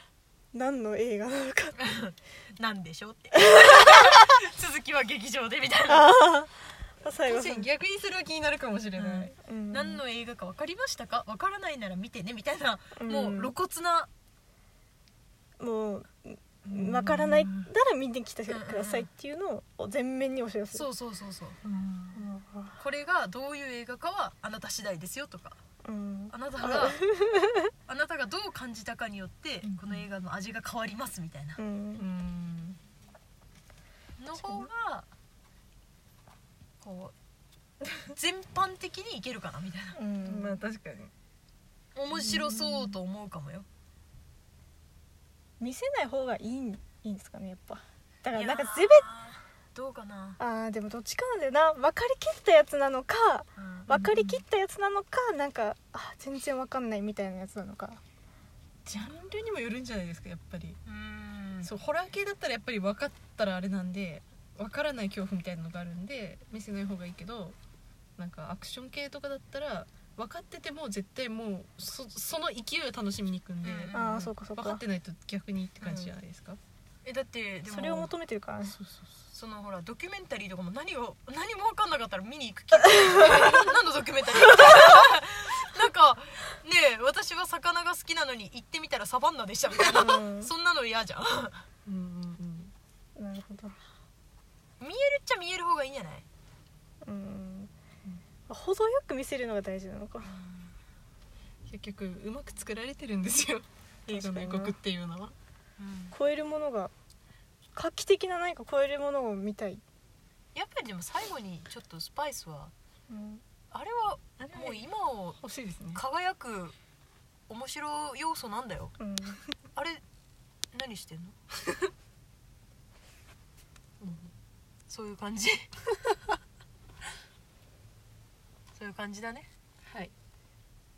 何の映画なのか なんでしょうって 続きは劇場でみたいなああ最後確かに逆にそれは気になるかもしれない、うん何の映画か分かりましたか分からないなら見てねみたいな、うんもう露骨なわからないなら見に来てくださいっていうのを全面にお知らせそうそうそうそううんこれがどういう映画かはあなた次第ですよとかうんあなたがあなたがどう感じたかによってうんこの映画の味が変わりますみたいなうんうんの方がこう全般的にいけるかなみたいなうんまあ確かに面白そうと思うかもよ見せない方がいいんいいんですかねやっぱだからなんかいやーずべどうかな、あーでもどっちかなんだよな分かりきったやつなのかうん分かりきったやつなのかなんかあ全然分かんないみたいなやつなのかジャンルにもよるんじゃないですかやっぱり、うんそうホラー系だったらやっぱり分かったらあれなんで分からない恐怖みたいなのがあるんで見せない方がいいけどなんかアクション系とかだったら分かってても絶対もうそその勢いを楽しみに行くんで、うんああそうかそう分かかってないと逆にって感じじゃないですか、えだってでもそれを求めてるからねそうそうそそのほらドキュメンタリーとかも何を何も分かんなかったら見に行く気何のドキュメンタリー なんかねえ私は魚が好きなのに行ってみたらサバンナでしたみたいなうんそんなの嫌じゃんううんうんうんなるほど見えるっちゃ見える方がいいんじゃないうん程よく見せるのが大事なのか結局うまく作られてるんですよ映画の予告っていうのは超えるものが画期的な何か超えるものを見たい、やっぱりでも最後にちょっとスパイスはうん、あれはあれはもう今を欲しいですね輝く面白要素なんだようんあれ何して んの、うんそういう感 じそういう感じだねはい